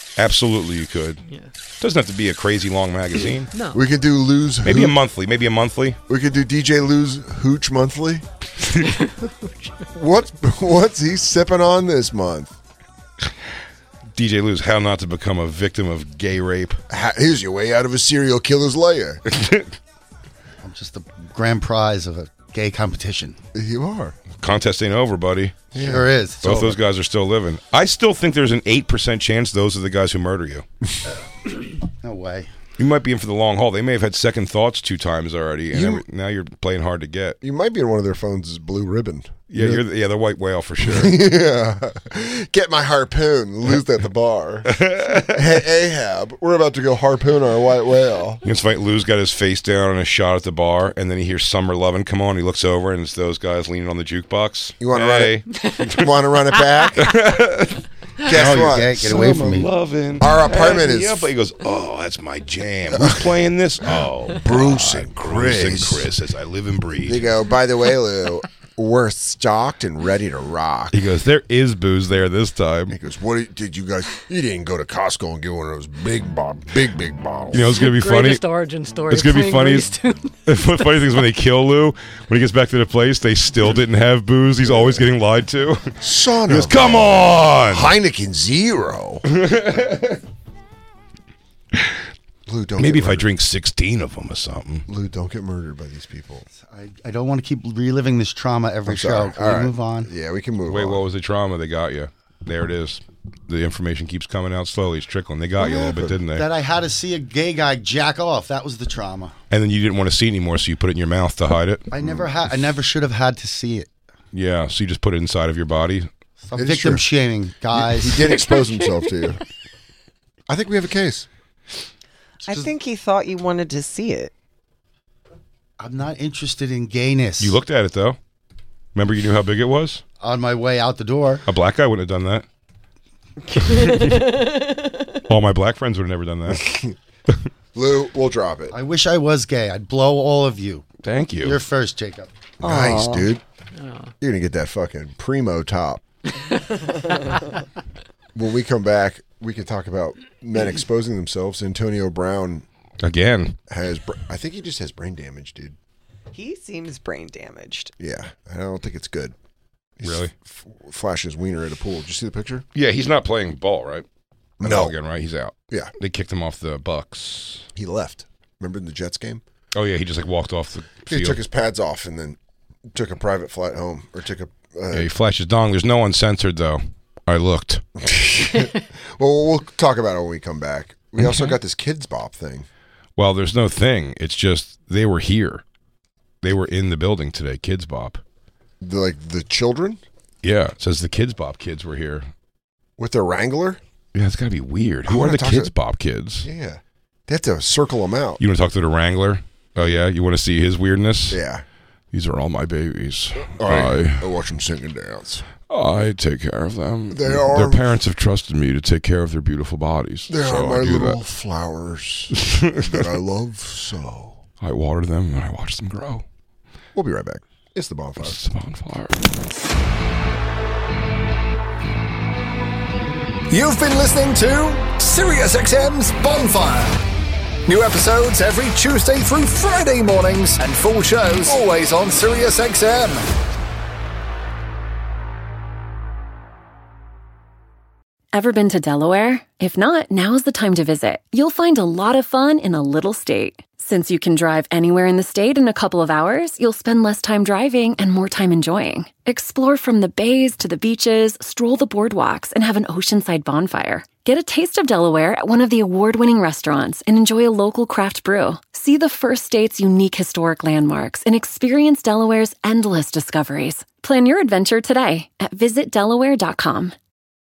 Absolutely, you could. Yeah. Doesn't have to be a crazy long magazine. No. We could do lose. Hooch. Maybe a monthly. Maybe a monthly. we could do DJ lose hooch monthly. what what's he sipping on this month? DJ Lou's How Not to Become a Victim of Gay Rape. Ha- Here's your way out of a serial killer's lair. I'm just the grand prize of a gay competition. you are. Contest ain't over, buddy. Sure is. It's Both over. those guys are still living. I still think there's an 8% chance those are the guys who murder you. No way. You might be in for the long haul. They may have had second thoughts two times already, and You- every- now you're playing hard to get. You might be in one of their phones as blue ribbon. Yeah, you're the, yeah, the white whale for sure. Yeah. Get my harpoon, lose at the bar. hey, Ahab, we're about to go harpoon our white whale. It's funny. Lou's got his face down and a shot at the bar, and then he hears Summer Lovin' come on. He looks over, and it's those guys leaning on the jukebox. You wanna run hey, Want to run it back? Oh, Guess No, you what? can't get away from me. Lovin'. Our apartment is- Yeah, but he goes, oh, that's my jam. Who's playing this? Oh, Bruce and Bruce and Chris. Chris, as I live and They breathe. go, by the way, Lou, we're stocked and ready to rock. He goes, there is booze there this time. He goes, what did- did you guys, you didn't go to Costco and get one of those big, bo- big, big bottles. You know, it's gonna be funny. Greatest origin story. It's gonna be Playing funny. Grease tune. The funny thing is when they kill Lou, when he gets back to the place, they still didn't have booze. He's always getting lied to. Son He goes, of come on. Heineken Zero. Lou, don't Maybe if get I murdered. drink 16 of them or something. Lou, don't get murdered by these people. I, I don't want to keep reliving this trauma every I'm show. sorry. Can All we right. move on? Yeah, we can move Wait, on. what was the trauma? They got you. There it is. The information keeps coming out slowly. It's trickling. They got you a little bit, didn't they? That I had to see a gay guy jack off. That was the trauma. and then you didn't want to see it anymore, so you put it in your mouth to hide it. I Hmm. never had. I never should have had to see it. Yeah, so you just put it inside of your body. Stop It is victim true. shaming, guys. He did expose himself to you. I think we have a case. I think he thought you wanted to see it. I'm not interested in gayness. You looked at it, though. Remember, you knew how big it was? on my way out the door. A black guy wouldn't have done that. All my black friends would have never done that. Lou, we'll drop it. I wish I was gay. I'd blow all of you. Thank you. You're first, Jacob. Nice, dude. You're gonna get that fucking primo top. when we come back, we can talk about men exposing themselves. Antonio Brown Again. has, br- I think he just has brain damage, dude. He seems brain damaged. Yeah, I don't think it's good. He's Really? F- flashing his wiener at a pool. Did you see the picture? Yeah, he's not playing ball, right? At No. all Again, right? He's out. Yeah, They kicked him off the Bucks. he left. Remember in the Jets game? Oh yeah, he just like walked off the He field. took his pads off and then took a private flight home or took a. Uh, Yeah, he flashes dong. There's no uncensored though. I looked. Well, we'll talk about it when we come back. We also got this kids bop thing. Well, there's no thing. It's just they were here. They were in the building today. Kids Bop. The, like the children Yeah, it says the Kids Bop kids were here. with their Wrangler. Yeah, it's got to be weird. I Who are wanna the talk Kids to- Bop kids? Yeah. They have to circle them out. You want to talk to the Wrangler? Oh yeah, you want to see his weirdness? Yeah. These are all my babies. I, I watch them sing and dance. I I take care of them. They are- Their parents have trusted me to take care of their beautiful bodies. They so are my I do little that. flowers that I love so. I water them and I watch them grow. We'll be right back. It's the bonfire. It's a bonfire. You've been listening to SiriusXM's Bonfire. New episodes every Tuesday through Friday mornings, and full shows always on SiriusXM. Ever been to Delaware? If not, now is the time to visit. You'll find a lot of fun in a little state. Since you can drive anywhere in the state in a couple of hours, you'll spend less time driving and more time enjoying. Explore from the bays to the beaches, stroll the boardwalks, and have an oceanside bonfire. Get a taste of Delaware at one of the award winning restaurants and enjoy a local craft brew. See the first state's unique historic landmarks and experience Delaware's endless discoveries. Plan your adventure today at visitdelaware.com.